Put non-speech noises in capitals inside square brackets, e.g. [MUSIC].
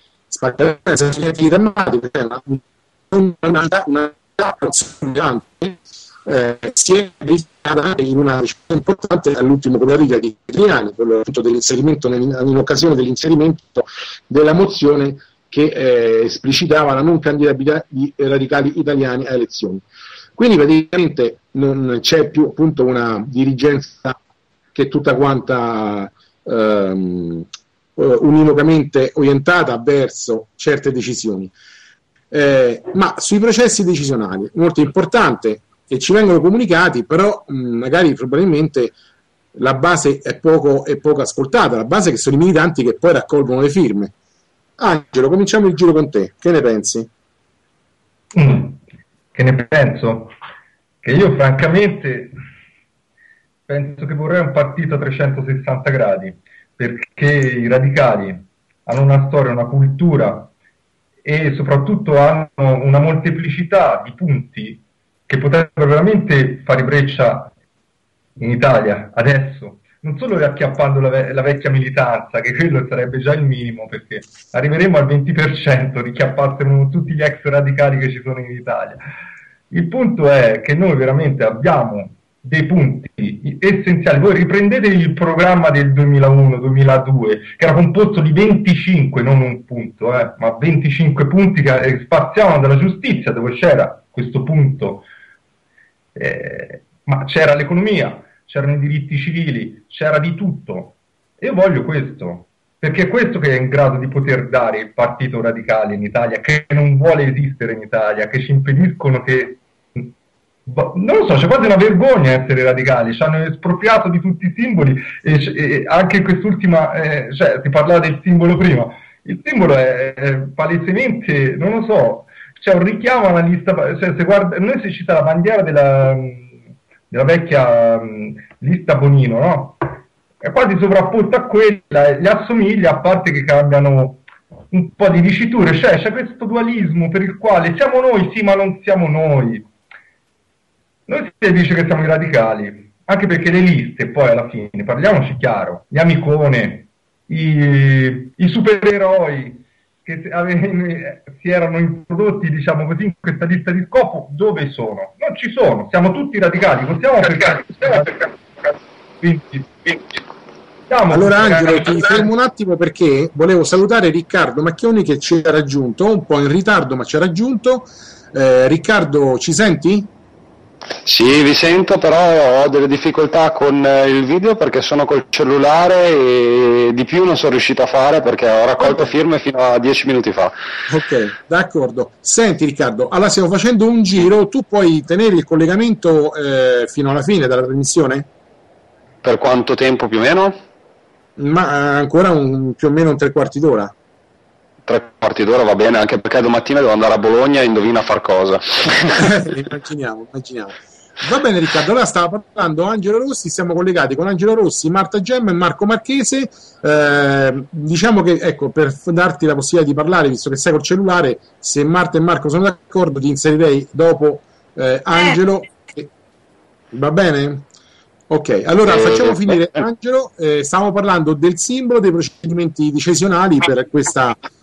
spaccatura nel senso drammatico, cioè una, una, una, una, una eh, si è verificata in una decisione importante all'ultimo colorica di Triani, quello appunto dell'inserimento in occasione dell'inserimento della mozione che eh, esplicitava la non candidabilità di radicali italiani a elezioni. Quindi praticamente non c'è più appunto una dirigenza che è tutta quanta ehm, univocamente orientata verso certe decisioni. Eh, ma sui processi decisionali, molto importante, e ci vengono comunicati, però mh, magari probabilmente la base è poco, è poco ascoltata, la base che sono i militanti che poi raccolgono le firme. Angelo, cominciamo il giro con te, che ne pensi? Mm, che ne penso? Che io francamente penso che vorrei un partito a 360 gradi, perché i radicali hanno una storia, una cultura e soprattutto hanno una molteplicità di punti che potrebbero veramente fare breccia in Italia adesso, non solo riacchiappando la, ve- la, vecchia militanza, che quello sarebbe già il minimo, perché arriveremo al 20%, richiappassero tutti gli ex radicali che ci sono in Italia. Il punto è che noi veramente abbiamo dei punti essenziali. Voi riprendete il programma del 2001-2002, che era composto di 25, non un punto, eh, ma 25 punti che spaziavano dalla giustizia, dove c'era questo punto eh, ma c'era l'economia, c'erano i diritti civili, c'era di tutto. Io voglio questo, perché è questo che è in grado di poter dare il partito radicale in Italia, che non vuole esistere in Italia, che ci impediscono che non lo so, c'è quasi una vergogna essere radicali, ci hanno espropriato di tutti i simboli e, e anche quest'ultima, eh, cioè si parlava del simbolo prima, il simbolo è, è palesemente, non lo so, c'è un richiamo alla lista, cioè se guarda, noi si cita la bandiera della, della vecchia um, lista Bonino, no? È quasi sovrapposta a quella, gli assomiglia a parte che cambiano un po' di diciture, cioè c'è questo dualismo per il quale siamo noi, sì, ma non siamo noi noi si dice che siamo i radicali, anche perché le liste, poi alla fine, parliamoci chiaro, gli amicone, i, i supereroi che si erano introdotti, diciamo così, in questa lista di scopo, dove sono? Non ci sono, siamo tutti radicali, possiamo perché... [LAUGHS] Quindi, quindi allora Angelo ti fermo un attimo perché volevo salutare Riccardo Macchioni che ci ha raggiunto, un po' in ritardo ma ci ha raggiunto. Eh, Riccardo ci senti? Sì, vi sento, però ho delle difficoltà con eh, il video perché sono col cellulare e di più non sono riuscito a fare perché ho raccolto firme fino a dieci minuti fa. Ok, d'accordo. Senti Riccardo, allora stiamo facendo un giro, tu puoi tenere il collegamento eh, fino alla fine della trasmissione? Per quanto tempo più o meno? Ma eh, ancora un, più o meno un tre quarti d'ora tre quarti d'ora va bene, anche perché domattina devo andare a Bologna e indovina a far cosa. [LAUGHS] immaginiamo, immaginiamo. Va bene Riccardo, allora stava parlando Angelo Rossi, siamo collegati con Angelo Rossi, Marta Gemma e Marco Marchese. Eh, diciamo che, ecco, per darti la possibilità di parlare, visto che sei col cellulare, se Marta e Marco sono d'accordo, ti inserirei dopo eh, Angelo. Eh. Va bene? Ok, allora eh, facciamo eh, finire eh. Angelo, eh, stiamo parlando del simbolo dei procedimenti decisionali per questa